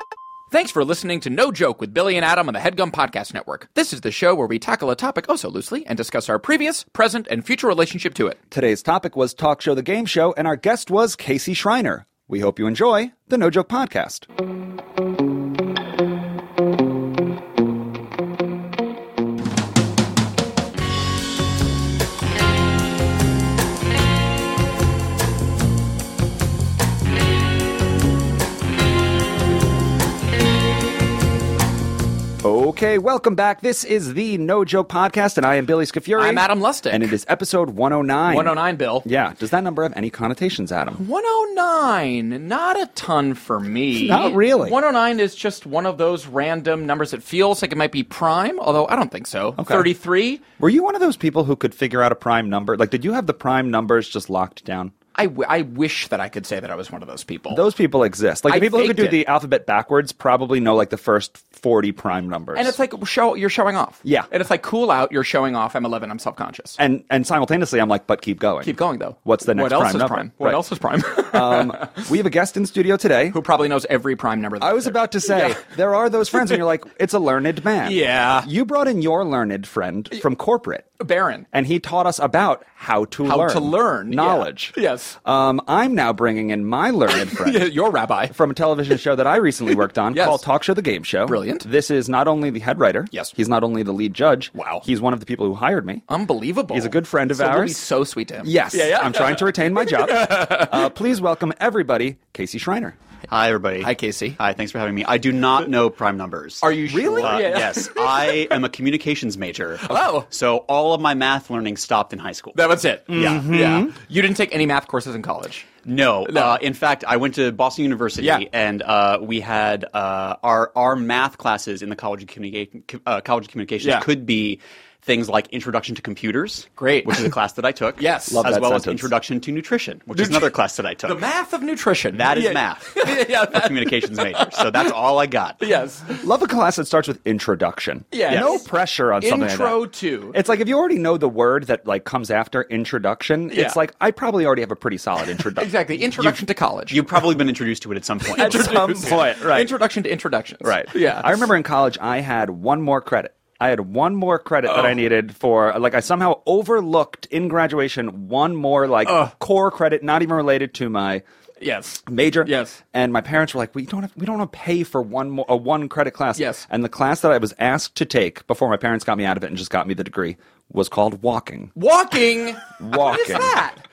Thanks for listening to No Joke with Billy and Adam on the HeadGum Podcast Network. This is the show where we tackle a topic oh so loosely and discuss our previous, present, and future relationship to it. Today's topic was Talk Show the Game Show, and our guest was Casey Schreiner. We hope you enjoy the No Joke Podcast. Okay, welcome back. This is the No Joke Podcast, and I am Billy Scafuri. I'm Adam oh Lustig. And it is episode 109. 109, Bill. Yeah. Does that number have any connotations, Adam? 109, not a ton for me. Not really. 109 is just one of those random numbers. It feels like it might be prime, although I don't think so. 33. Were you one of those people who could figure out a prime number? Like, did you have the prime numbers just locked down? I, w- I wish that I could say that I was one of those people. Those people exist. Like, the I people who could faked do it. the alphabet backwards probably know, like, the first 40 prime numbers. and it's like, show you're showing off. Yeah. And it's like, cool out, you're showing off. I'm 11, I'm self conscious. and and simultaneously, I'm like, but keep going. Keep going, though. What's the next What else prime is number? prime? What Right. else is prime? um, we have a guest in studio today. who probably knows every prime number. I was there. about to say there are those friends, and you're like, it's a learned man. Yeah. You brought in your learned friend from corporate, Baron. and he taught us about how to How learn to learn yeah. knowledge. Yes. Um, I'm now bringing in my learned friend. Yeah, Your rabbi. from a television show that I recently worked on Yes. called Talk Show the Game Show. Brilliant. This is not only the head writer. Yes. He's not only the lead judge. Wow. Uh, He's one of the people who hired me. Unbelievable. He's a good friend of so We'll be ours. so sweet to him. Yes. Yeah, yeah. I'm trying to retain my job. uh, please welcome everybody, Casey Schreiner. Hi, everybody. Hi, Casey. Hi, thanks for having me. I do not know prime numbers. Are you Really? sure? Uh, Yeah. Yes, I am a communications major. Oh. So all of my math learning stopped in high school. That was it. Yeah. Mm-hmm. Yeah. You didn't take any math courses in college. No. No. Uh, in fact, I went to Boston University, Yeah. and uh, we had uh, our our math classes in the College of, Communi- Co- uh, College of Communications Yeah. could be things like Introduction to Computers, Great. which is a class that I took. Yes. Love as that well as sentence. Introduction to Nutrition, which is Nutri- another class that I took. The math of nutrition. That is Yeah. math. yeah. I'm a That, communications major, so that's all I got. yes. Love a class that starts with introduction. Yes. No pressure on something. like that. Intro to. It's like if you already know the word that like comes after introduction, Yeah. it's like I probably already have a pretty solid introduction. Exactly. Introduction to college. You've probably been introduced to it at some point. At some point, right? Introduction to introductions. right. Yeah. I remember in college I had one more credit. I had one more credit Oh. that I needed for like I somehow overlooked in graduation one more like core credit not even related to my Yes. major. Yes. And my parents were like, "We don't have, we don't want to pay for one more a one credit class." Yes. And the class that I was asked to take before my parents got me out of it and just got me the degree was called walking. Walking. Walking. What is that?